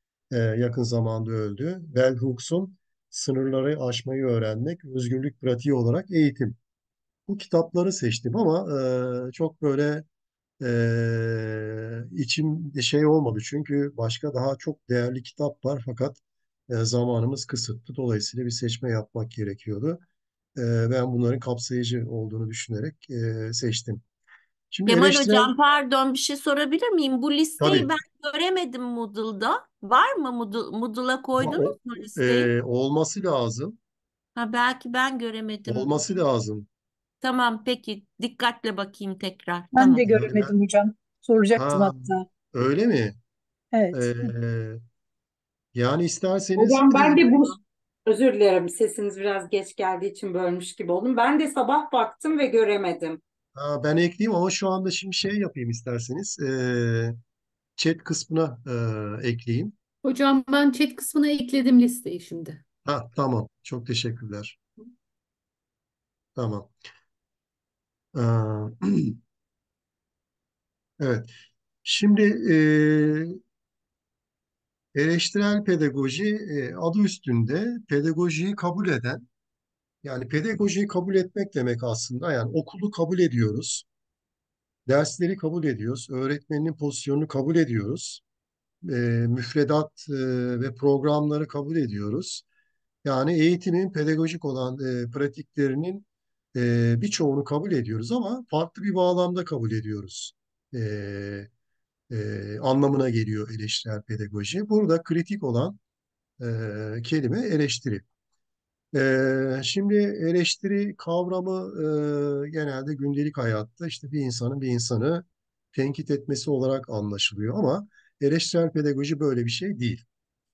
e, yakın zamanda öldü. Bell Hooks'un Sınırları Aşmayı Öğrenmek, Özgürlük Pratiği olarak Eğitim. Bu kitapları seçtim ama e, çok böyle e, içim şey olmadı. Çünkü başka daha çok değerli kitap var fakat e, zamanımız kısıtlı. Dolayısıyla bir seçme yapmak gerekiyordu. E, ben bunların kapsayıcı olduğunu düşünerek e, seçtim. Şimdi Kemal eleştirel... Hocam pardon bir şey sorabilir miyim? Bu listeyi Tabii. ben göremedim Moodle'da. Var mı Moodle, Moodle'a koydunuz mu listeyi? e, olması lazım. Ha, belki ben göremedim. Olması lazım. Tamam peki dikkatle bakayım tekrar. Ben Tamam. de göremedim hocam. Soracaktım Ha, hatta. öyle mi? Evet. E, yani isterseniz Hocam ben de bu özür dilerim sesiniz biraz geç geldiği için bölmüş gibi oldum. Ben de sabah baktım ve göremedim. ha, ben ekleyeyim ama şu anda şimdi şey yapayım isterseniz. E, chat kısmına e, ekleyeyim. Hocam ben chat kısmına ekledim listeyi şimdi. Ha, tamam. Çok teşekkürler. Tamam. Aa, evet. Şimdi e, eleştirel pedagoji e, adı üstünde pedagojiyi kabul eden yani pedagojiyi kabul etmek demek aslında yani okulu kabul ediyoruz. Dersleri kabul ediyoruz. Öğretmenin pozisyonunu kabul ediyoruz. E, müfredat e, ve programları kabul ediyoruz. Yani eğitimin pedagojik olan pratiklerinin birçoğunu kabul ediyoruz ama farklı bir bağlamda kabul ediyoruz. E, e, anlamına geliyor eleştirel pedagoji. Burada kritik olan e, kelime eleştiri. E, şimdi eleştiri kavramı e, genelde gündelik hayatta işte bir insanın bir insanı tenkit etmesi olarak anlaşılıyor ama eleştirel pedagoji böyle bir şey değil.